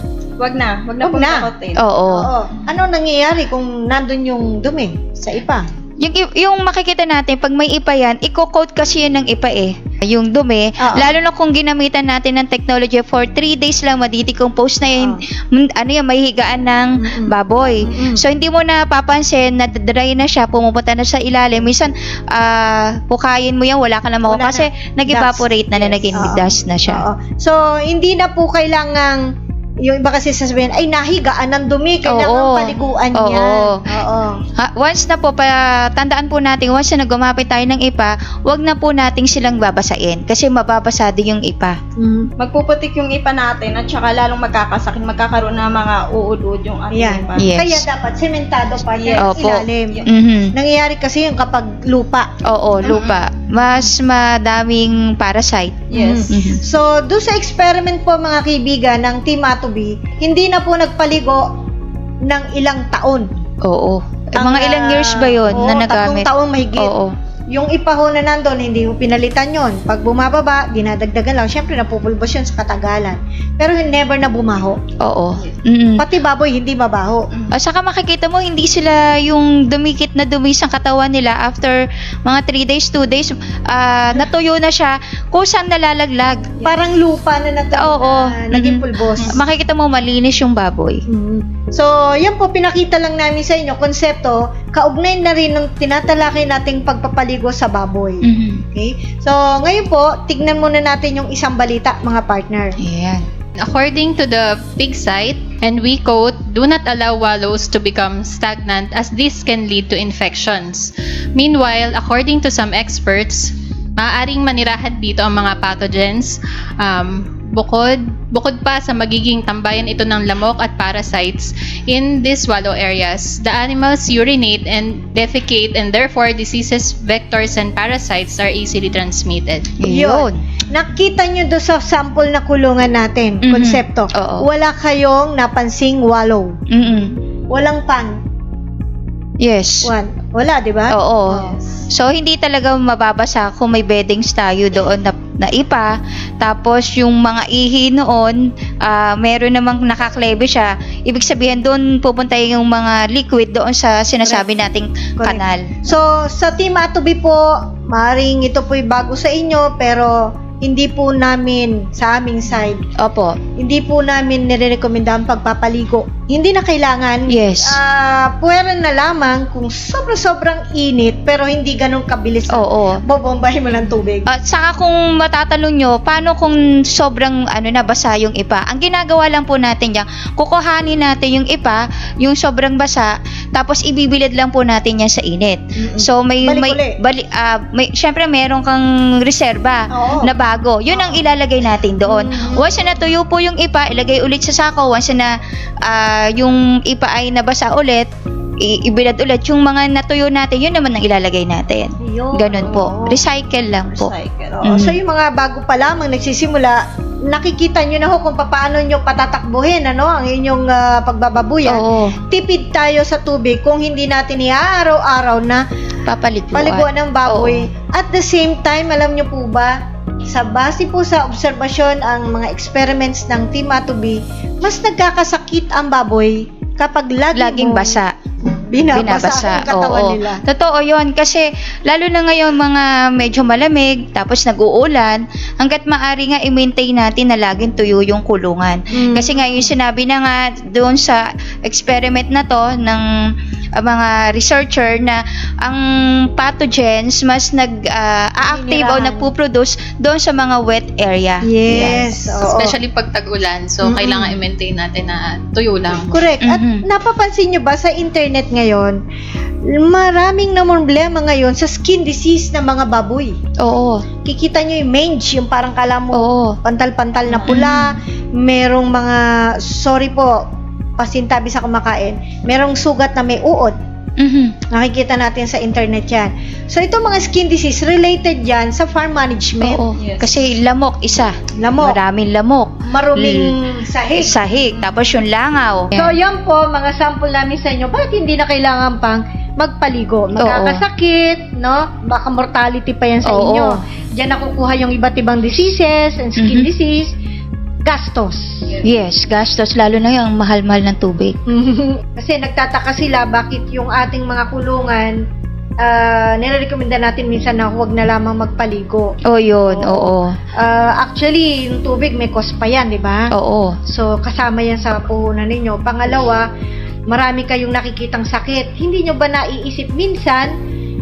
Wag na, wag na Wag pong na. takotin. Oo. oo. Ano nangyayari kung nandun yung dumi sa ipa? Yung, yung makikita natin, pag may ipa yan, i-coat kasi yan ng ipa eh. Yung dumi, Oo. lalo na kung ginamitan natin ng technology for 3 days lang madidecompose na yun, mm, ano yan, may higaan ng Mm-mm. baboy. Mm-mm. So, hindi mo na papansin na dry na siya, pumupunta na sa ilalim. Minsan, ah, pukayin mo yan, wala ka na Wala kasi na. nag-evaporate na na, Yes. naging Oo. dust na siya. Oo. So, hindi na po kailangang yung iba kasi sasabihin, ay nahigaan ng dumi, kailangan Oo. paliguan Oo. yan. Oo. Ha, once na po, pa, tandaan po natin, once na gumapit tayo ng ipa, wag na po nating silang babasain kasi mababasa din yung ipa. Mm. Magpuputik yung ipa natin at saka lalong magkakasakit, magkakaroon ng mga uod-uod yung ating Yan. ipa. Yes. Kaya dapat sementado pa yan Opo. ilalim. Mhm. Nangyayari kasi yung kapag lupa. Oo, lupa. Mas madaming parasite. Yes. Mhm. So, do sa experiment po mga kaibigan ng Team Atoby, hindi na po nagpaligo ng ilang taon. Oo. Ang, mga ilang years ba yon ah, na nagamit? Tatlong taon mahigit. Oo. Yung ipaho na nandun, hindi mo pinalitan yon. Pag bumababa, dinadagdagan lang. Siyempre, napupulbos yun sa katagalan. Pero never na bumaho. Oo. Mm-mm. Pati baboy, hindi mabaho. O saka makikita mo, hindi sila yung dumikit na dumi sa katawan nila after mga 3 days, 2 days, ah, natuyo na siya, kusang nalalaglag. Parang lupa na natin Oo. na naging Mhm. pulbos. Makikita mo, malinis yung baboy. Mm. So, yan po, pinakita lang namin sa inyo, konsepto, kaugnay na rin ng tinatalakay nating pagpapaligo sa baboy. Mhm. Okay? So, ngayon po, tignan muna natin yung isang balita, mga partner. Ayan. According to the pig site, and we quote, do not allow wallows to become stagnant as this can lead to infections. Meanwhile, according to some experts, maaaring manirahan dito ang mga pathogens um, bukod bukod pa sa magiging tambayan ito ng lamok at parasites in these wallow areas. The animals urinate and defecate and therefore diseases, vectors, and parasites are easily transmitted. Yun. Nakita nyo doon sa sample na kulungan natin, Mhm. konsepto. Oo. Wala kayong napansing wallow. Mm-mm. Walang pan. Yes. One. Wala, di ba? Oo. So, hindi talaga mababasa kung may beddings tayo doon na, na ipa. Tapos, yung mga ihi noon, ah, meron namang nakaklebe siya. Ibig sabihin, doon pupunta yung mga liquid doon sa sinasabi nating Correct. kanal. So, sa Team Atobi po, maring ito po'y bago sa inyo, pero hindi po namin sa aming side, Opo. hindi po namin nire-recommenda ang pagpapaligo. Hindi na kailangan. Yes. Ah, puwera na lamang kung sobrang-sobrang init, pero hindi ganun kabilis. Oo. Bobombahin mo ng tubig. At saka kung matatanong nyo, paano kung sobrang ano na basa yung ipa? Ang ginagawa lang po natin yan, kukuhanin natin yung ipa, yung sobrang basa, tapos ibibilad lang po natin yan sa init. Mm-mm. So may Balik may bali, ah, may syempre meron kang reserba Oo. na bago. 'Yun ang ilalagay natin doon. Mhm. Once na natuyo po yung ipa, ilagay ulit sa sako. Once na ah, yung ipa ay nabasa ulit, ibilad ulit yung mga natuyo natin, 'yun naman ang ilalagay natin. Yun. Ganun po. Oo. Recycle lang po. Recycle. Oo. Mhm. So, yung mga bago pa lamang nagsisimula, nakikita nyo na ho kung paano nyo patatakbuhin ano, ang inyong ah, pagbababuyan. Oo, Tipid tayo sa tubig kung hindi natin iaaraw-araw na papaliguan. paliguan ng baboy. At the same time, alam nyo po ba, sa base po sa obserbasyon ang mga experiments ng Team Atobi, mas nagkakasakit ang baboy kapag lagi Laging basa. binabasa, ang katawan oo. nila. Totoo yun. Kasi, lalo na ngayon mga medyo malamig, tapos nag-uulan, hanggat maaari nga i-maintain natin na laging tuyo yung kulungan. Mm. Kasi nga, yung sinabi na nga doon sa experiment na to ng uh, mga researcher na ang pathogens mas nag-active o Ninirahan. nagpuproduce doon sa mga wet area. Yes. oo. Especially pag tag-ulan. So, Mm-mm. kailangan i-maintain natin na tuyo lang. Correct. At Mhm. napapansin nyo ba sa internet ngayon, maraming na problema ngayon sa skin disease ng mga baboy. Oo. Kikita nyo yung mange, yung parang kala mo Oo. pantal-pantal na pula, merong mga, sorry po, pasintabi sa kumakain, merong sugat na may uod. Mhm. Nakikita natin sa internet yan. So, ito mga skin disease related yan sa farm management. Oo. Yes. Kasi lamok isa. Lamok, Maraming lamok. maruming sahig. Sahig. Tapos yung langaw. So, yan po, mga sample namin sa inyo. Bakit hindi na kailangan pang magpaligo? Magkakasakit, no? Baka mortality pa yan sa Oo. inyo. Diyan nakukuha yung iba't ibang diseases and skin Mhm. disease. Gastos. Yes, gastos. Lalo na yung mahal-mahal ng tubig. Kasi nagtataka sila bakit yung ating mga kulungan uh, nirekomenda natin minsan na huwag na lamang magpaligo. O yun, Oo. oo. Ah, actually, yung tubig may cost pa yan, di ba? Oo. So, kasama yan sa puhunan ninyo. Pangalawa, marami kayong nakikitang sakit. Hindi nyo ba naiisip minsan